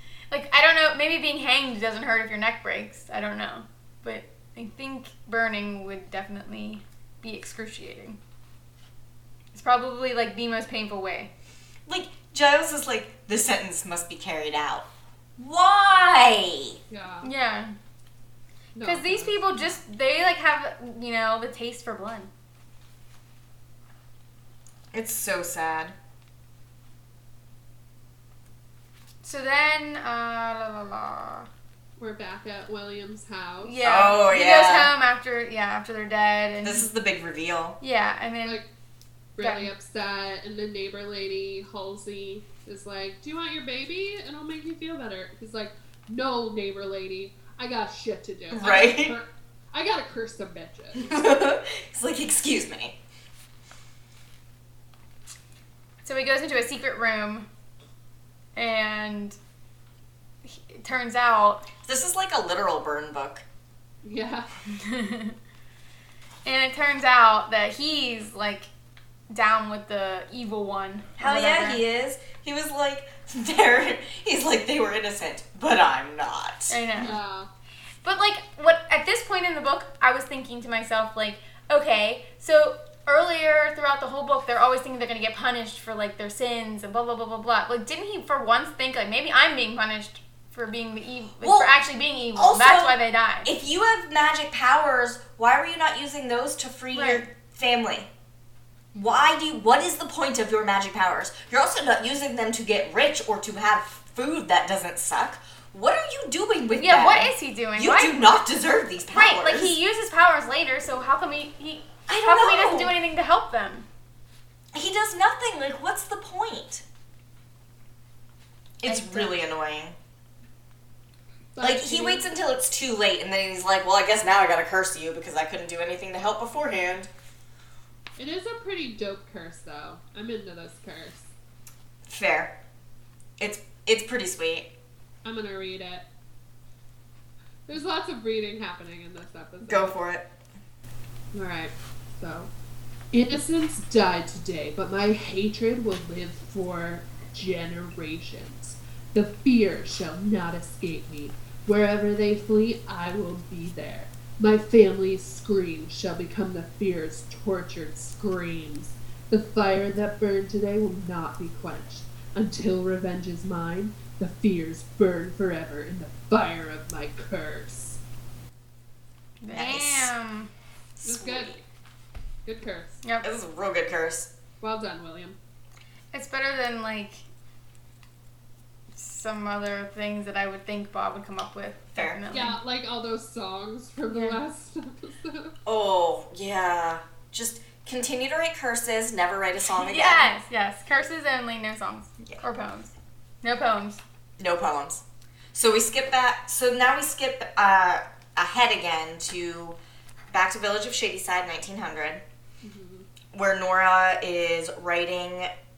like, I don't know, maybe being hanged doesn't hurt if your neck breaks. I don't know. But I think burning would definitely be excruciating. It's probably like the most painful way. like Giles is like, "The sentence must be carried out." Why? Yeah. Yeah. No, Because these people just they like have you know the taste for blood. It's so sad. So then, uh, la la la. we're back at William's house. Yeah. Oh, he yeah. goes home after yeah after they're dead and This is the big reveal. yeah and then Like really upset, and the neighbor lady Halsey is like, "Do you want your baby? And I'll make you feel better." He's like, "No, neighbor lady, I got shit to do. I gotta Right? cur- I gotta curse some bitches." He's like, excuse me. so he goes into a secret room, and he, it turns out, This is like a literal burn book. Yeah. and it turns out that he's like down with the evil one. or Hell yeah, whatever. he is. He was like, they're, he's like, they were innocent, but I'm not. I know. Uh, But like what at this point in the book, I was thinking to myself like, okay, so earlier throughout the whole book, they're always thinking they're gonna get punished for like their sins and blah blah blah blah blah. Like, didn't he for once think like maybe I'm being punished for being the evil, Well, for actually being evil? also- That's why they died. If you have magic powers, why were you not using those to free your Right. family? Why do you, what is the point of your magic powers? You're also not using them to get rich or to have food that doesn't suck. What are you doing with yeah, them? what is he doing? You Why- do not deserve these powers. right, like he uses powers later, so how come he he I don't how come he know. doesn't do anything to help them? He does nothing. Like, what's the point? It's I don't- really annoying. but Like he waits until it's too late, and then he's like, "Well, I guess now I gotta curse you because I couldn't do anything to help beforehand." It is a pretty dope curse, though. I'm into this curse. Fair. It's it's pretty sweet. I'm gonna read it. There's lots of reading happening in this episode. Go for it. Alright, so. Innocents died today, but my hatred will live for generations. The fear shall not escape me. Wherever they flee, I will be there. My family's screams shall become the fear's tortured screams. The fire that burned today will not be quenched. Until revenge is mine, the fears burn forever in the fire of my curse. Nice. Damn. was Sweet. good. Good curse. Yep. This is a real good curse. Well done, William. It's better than like some other things that I would think Bob would come up with. Fair. Definitely. Yeah, like all those songs from the Yeah. last episode. Oh yeah. Just continue to write curses. Never write a song again. Yes, yes. Curses only, no songs Yeah. or poems. No poems. No poems. So we skip back. So now we skip uh, ahead again to back to Village of Shadyside, 1900, where Nora is writing